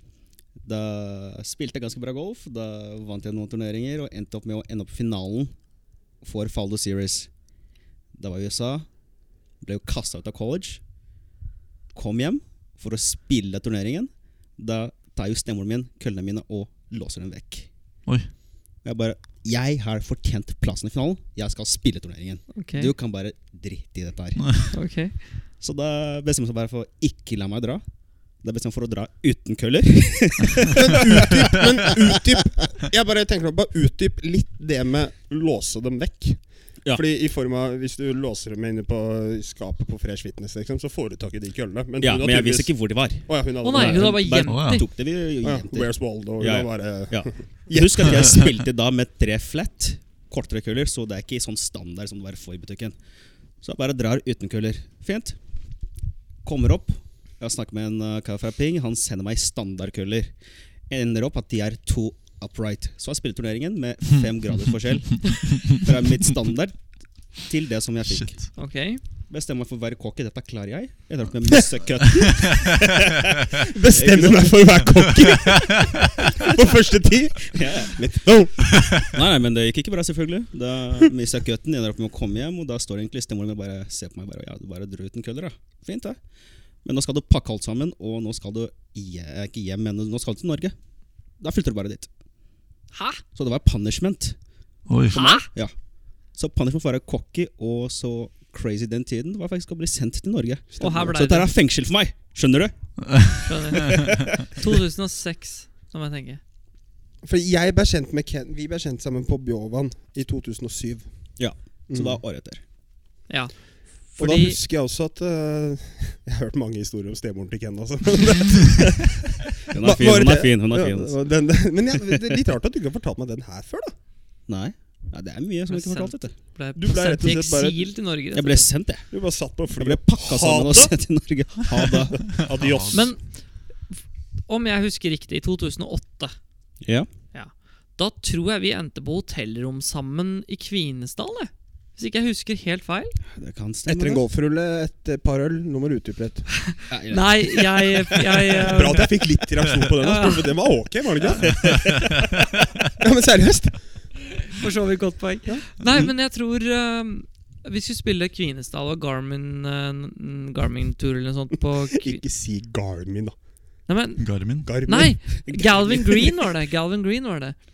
Da spilte jeg ganske bra golf. Da vant jeg noen turneringer og endte opp med å ende opp i finalen for Faldo Series. Da var jeg i USA. Ble jo kasta ut av college. Kom hjem for å spille turneringen. Da tar jo stemoren min køllene mine og låser dem vekk. Oi. Jeg bare Jeg har fortjent plassen i finalen. Jeg skal spille turneringen. Ok, Du kan bare drite i dette her. ok Så da bestemte jeg meg bare for å ikke la meg dra. Da bestemte jeg meg for å dra uten køller. Utdyp, men utdyp Jeg bare tenker nå, bare utdyp litt det med låse dem vekk. Ja. Fordi i form av Hvis du låser dem inne på skapet på Fresh Fitness, liksom, så får du tak i de køllene. Men Ja, hun har men jeg tydeligvis- visste ikke hvor de Å var. ja, hun hadde Å nei, hun har bare Bare- gjemt Å, det. Tok det vi Å ja, jenter. Where's Waldo? Hun Ja, har bare Ja. Husk at jeg spilte da med tre flat, kortere køller, så det er ikke sånn standard som det var for i butikken. Så jeg bare drar uten køller. Fint. Kommer opp. Jeg snakker med en uh, kar fra Ping. Han sender meg standardkøller. Ender opp at de er to upright. Så jeg spiller turneringen med fem graders forskjell. Fra mitt standard til det som jeg fikk. Shit. Ok, Bestemmer meg for å være cocky. Dette klarer jeg. Jeg drar med mussekøtten. Bestemmer meg for å være cocky på første tid! Ja. No. Nei, nei, men det gikk ikke bra, selvfølgelig. Da mista jeg cutten, ender opp med å komme hjem, og da står egentlig stemoren min og bare ser på meg bare, ja, du bare dro ut en køller, da. Fint, det. Men nå skal du pakke alt sammen, og nå skal du je- ikke hjem, men nå skal du til Norge. Da flytter du bare dit. Hæ? Så det var punishment. Oi. Hæ? Så punishment for å være cocky og så crazy den tiden var faktisk å bli sendt til Norge. Og her ble Så dette det er fengsel for meg, skjønner du? skjønner. 2006, nå må jeg tenke. For jeg ble kjent med Ken Vi ble kjent sammen på Bjovan i 2007. Så Mm. da året etter. Ja. Og da Fordi- husker jeg også at eh, Jeg har hørt mange historier om stemoren til Ken. Altså. Hun Hva- er fin, var hun er det- fin. hun er Ja, fin. altså. og den, men jeg, det er litt rart at du ikke har fortalt meg den her før, da. Nei, ja, det er mye som jeg ikke har fortalt, vet du. Ble Du ble rett og sendt i slett bare- eksil til Norge. rett Jeg og ble slett. sendt, jeg. Du bare satt på Jeg ble flyet. pakka sammen Ha og det! sendt til Norge. Ha det. Adios. Men om jeg husker riktig, i 2008 Ja. Da tror jeg vi endte på hotellrom sammen i Kvinesdal, jeg. Hvis ikke jeg husker helt feil. Det kan stemme. Etter en det. golfrulle, et eh, par øl, nummer utdypet. Nei, Nei, jeg, jeg eh, Bra at jeg fikk litt reaksjon på den. Ja, ja. altså, for Den var ok, var det ikke? Ja, men seriøst. For så vidt godt poeng. Nei, men jeg tror eh, vi skulle spille Kvinesdal og Garmin eh, Garmin Tour eller noe sånt på Kvi- Ikke si Garmin, da. Nei, men Garmin. Garmin. Nei! Galvin Green var det. Galvin Green var det.